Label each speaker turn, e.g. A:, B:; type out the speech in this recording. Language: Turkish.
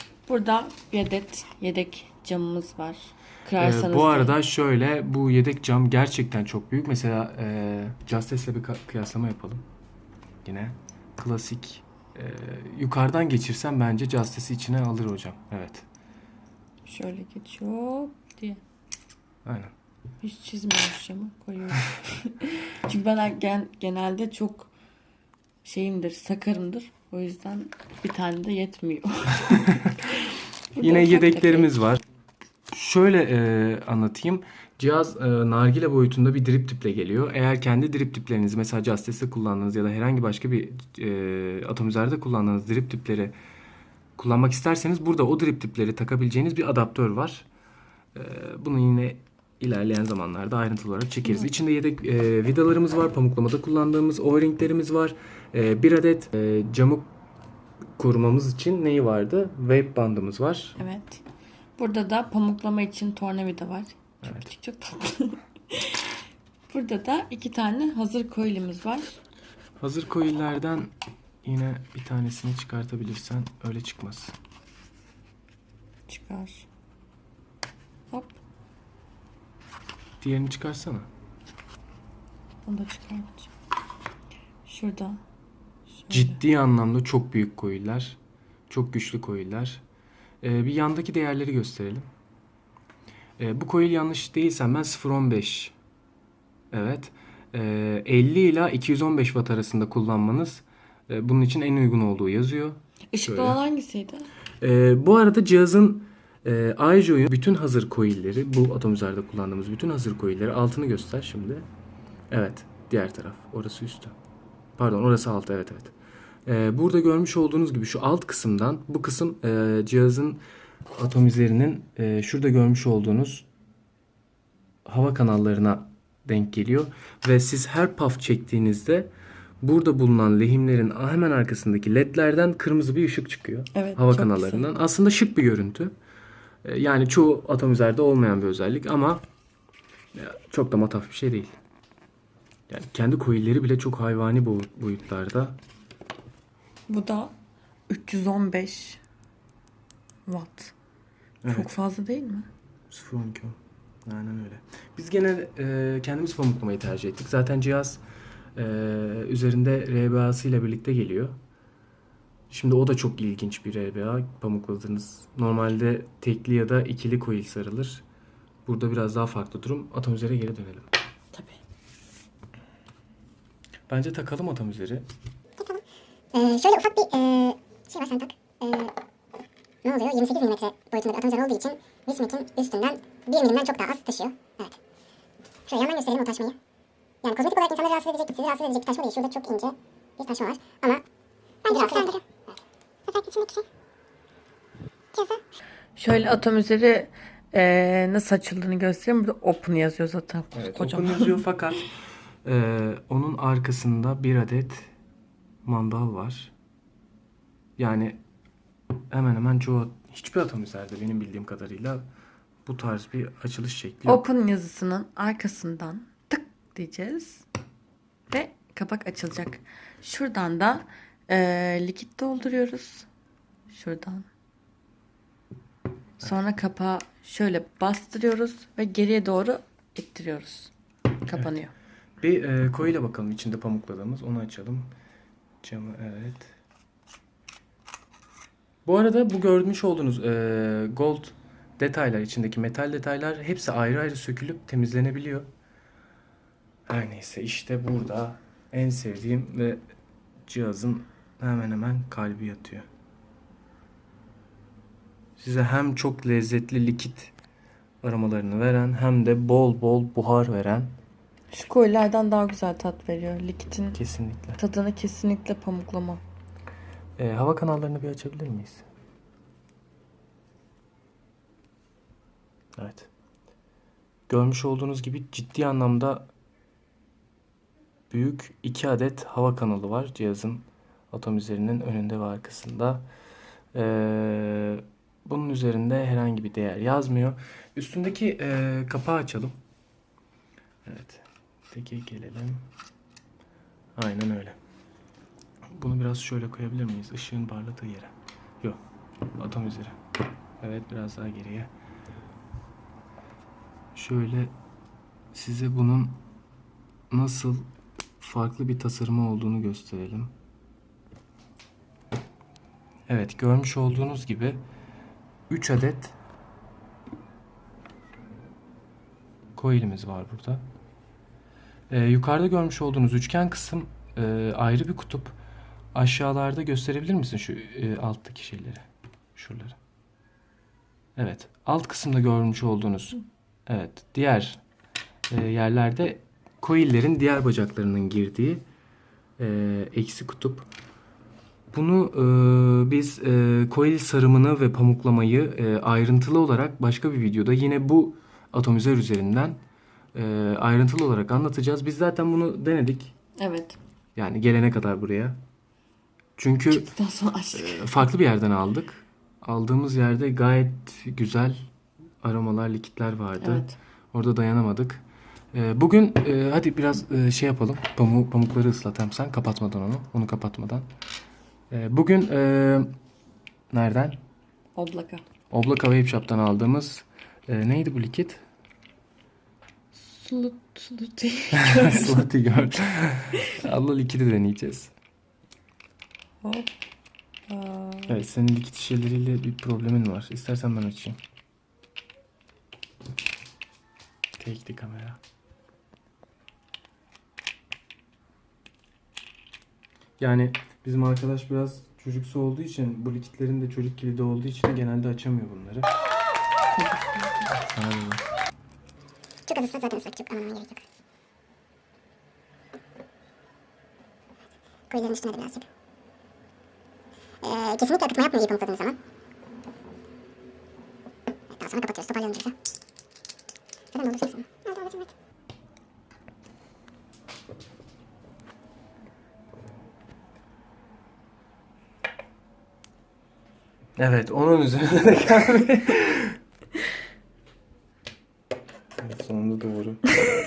A: Burada bir adet yedek camımız var. kırarsanız.
B: Ee, bu arada şöyle bu yedek cam gerçekten çok büyük. Mesela e, Justice'le bir kıyaslama yapalım. Yine klasik. E, yukarıdan geçirsem bence Justice'i içine alır hocam. Evet.
A: Şöyle geçiyor diye.
B: Aynen.
A: Hiç çizmemiş ama koyuyorum. Çünkü ben gen- genelde çok şeyimdir, sakarımdır. O yüzden bir tane de yetmiyor.
B: Yine yedeklerimiz var. Şöyle e, anlatayım. Cihaz e, nargile boyutunda bir drip tiple geliyor. Eğer kendi drip tiplerinizi mesela Justice'te kullandığınız ya da herhangi başka bir e, atomizerde kullandığınız drip tipleri kullanmak isterseniz burada o drip tipleri takabileceğiniz bir adaptör var. E, bunu yine ilerleyen zamanlarda ayrıntılı olarak çekeriz. İçinde yedek e, vidalarımız var. Pamuklamada kullandığımız o-ringlerimiz var. E, bir adet e, camı korumamız için neyi vardı? Vape bandımız var.
A: Evet. Burada da pamuklama için tornavida var. Çok
B: Evet.
A: küçük, çok tatlı. Burada da iki tane hazır coil'imiz var.
B: Hazır coil'lerden yine bir tanesini çıkartabilirsen öyle çıkmaz.
A: Çıkar. Hop.
B: Diğerini çıkarsana.
A: Bunu da çıkartacağım. Şurada. Şöyle.
B: Ciddi anlamda çok büyük coil'ler. Çok güçlü coil'ler. Ee, bir yandaki değerleri gösterelim. Ee, bu coil yanlış değilsem ben 0.15. Evet. Ee, 50 ila 215 watt arasında kullanmanız e, bunun için en uygun olduğu yazıyor.
A: Işıklı
B: Şöyle.
A: olan hangisiydi?
B: Ee, bu arada cihazın e, iJoy'un bütün hazır coil'leri, bu atomizerde kullandığımız bütün hazır coil'leri altını göster şimdi. Evet, diğer taraf. Orası üstü. Pardon, orası altı. Evet, evet. Ee, burada görmüş olduğunuz gibi şu alt kısımdan, bu kısım e, cihazın atomizlerinin e, şurada görmüş olduğunuz hava kanallarına denk geliyor ve siz her puff çektiğinizde burada bulunan lehimlerin hemen arkasındaki ledlerden kırmızı bir ışık çıkıyor.
A: Evet,
B: hava kanallarından. Aslında şık bir görüntü. Ee, Yani çoğu atomizerde olmayan bir özellik ama ya, çok da mataf bir şey değil. Yani kendi coil'leri bile çok hayvani boy- boyutlarda.
A: Bu da 315 watt. Çok
B: Evet.
A: fazla değil mi?
B: 0.12 Aynen öyle. Biz gene e, kendimiz pamuklamayı tercih ettik. Zaten cihaz e, üzerinde RBA'sı ile birlikte geliyor. Şimdi o da çok ilginç bir RBA pamukladığınız. Normalde tekli ya da ikili coil sarılır. Burada biraz daha farklı durum. Atom üzere geri dönelim.
A: Tabii.
B: Bence takalım atom üzeri.
C: Takalım. Ee, şöyle ufak bir ee, şey var sen tak. Ee, ne oluyor? 28 mm boyutunda bir atomzer olduğu için bismutin üstünden 1 milimden çok daha az taşıyor. Evet. Şöyle yandan gösterelim o taşmayı. Yani kozmetik olarak insanları rahatsız edecek, sizi rahatsız edecek bir taşma değil. Şurada çok ince bir taşma var. Ama bence çok güzel. Özellikle içindeki şey.
A: Şöyle atom üzeri eee, nasıl açıldığını göstereyim. Burada open yazıyor zaten.
B: Evet,
A: Kocaman.
B: open yazıyor fakat e, onun arkasında bir adet mandal var. Yani hemen hemen çoğu hiçbir atom üzerinde benim bildiğim kadarıyla bu tarz bir açılış şekli yok.
A: Open yazısının arkasından tık diyeceğiz. Ve kapak açılacak. Şuradan da eee, likit dolduruyoruz. Şuradan. Sonra kapağı şöyle bastırıyoruz ve geriye doğru ittiriyoruz. Kapanıyor.
B: Bir e, koyuyla bakalım içinde pamukladığımız. Onu açalım. Camı evet. Bu arada bu görmüş olduğunuz e, gold detaylar içindeki metal detaylar hepsi ayrı ayrı sökülüp temizlenebiliyor. Her neyse işte burada en sevdiğim ve cihazın hemen hemen kalbi yatıyor. Size hem çok lezzetli likit aromalarını veren hem de bol bol buhar veren
A: Şu koyulardan daha güzel tat veriyor. Likitin
B: kesinlikle.
A: tadını kesinlikle pamuklama.
B: Ee, hava kanallarını bir açabilir miyiz? Evet. Görmüş olduğunuz gibi ciddi anlamda büyük iki adet hava kanalı var cihazın atomizerinin önünde ve arkasında. Ee, bunun üzerinde herhangi bir değer yazmıyor. Üstündeki e, kapağı açalım. Evet. Peki gelelim. Aynen öyle. Bunu biraz şöyle koyabilir miyiz? Işığın parladığı yere. Yok. Atom üzeri. Evet biraz daha geriye. Şöyle size bunun nasıl farklı bir tasarımı olduğunu gösterelim. Evet görmüş olduğunuz gibi 3 adet coil'imiz var burada. Ee, yukarıda görmüş olduğunuz üçgen kısım e, ayrı bir kutup. Aşağılarda gösterebilir misin şu e, alttaki şeyleri? Şuraları. Evet. Alt kısımda görmüş olduğunuz evet diğer e, yerlerde coil'lerin diğer bacaklarının girdiği e, eksi kutup. Bunu e, biz e, coil sarımını ve pamuklamayı e, ayrıntılı olarak başka bir videoda yine bu atomizer üzerinden e, ayrıntılı olarak anlatacağız. Biz zaten bunu denedik.
A: Evet.
B: Yani gelene kadar buraya. Çünkü e, farklı bir yerden aldık. Aldığımız yerde gayet güzel aromalar, likitler vardı.
A: Evet.
B: Orada dayanamadık. E, bugün e, hadi biraz e, şey yapalım. Pamu pamukları ıslat hem sen kapatmadan onu. Onu kapatmadan. E, bugün e, nereden?
A: Oblaka.
B: Oblak Vape Shop'tan aldığımız e, neydi bu likit?
A: Slut, slut.
B: Slutty Girl. Allah likidi deneyeceğiz.
A: Hop.
B: Evet senin likit şişeleriyle bir problemin var. İstersen ben açayım. Tekli kamera. Yani bizim arkadaş biraz çocuksu olduğu için bu likitlerin de çocuk kilidi olduğu için genelde açamıyor bunları. Sana
C: Çok az ıslat zaten. Çok aman gerek yok. Koyuların üstüne de birazcık. Ee, kesinlikle akıtma yapmayın iyi pamukladığınız zaman. Evet, daha sonra kapatıyoruz. Toparlayalım kimse. Zaten olacaksın. Nerede olacağım evet.
B: Evet onun üzerine de evet, sonunda doğru.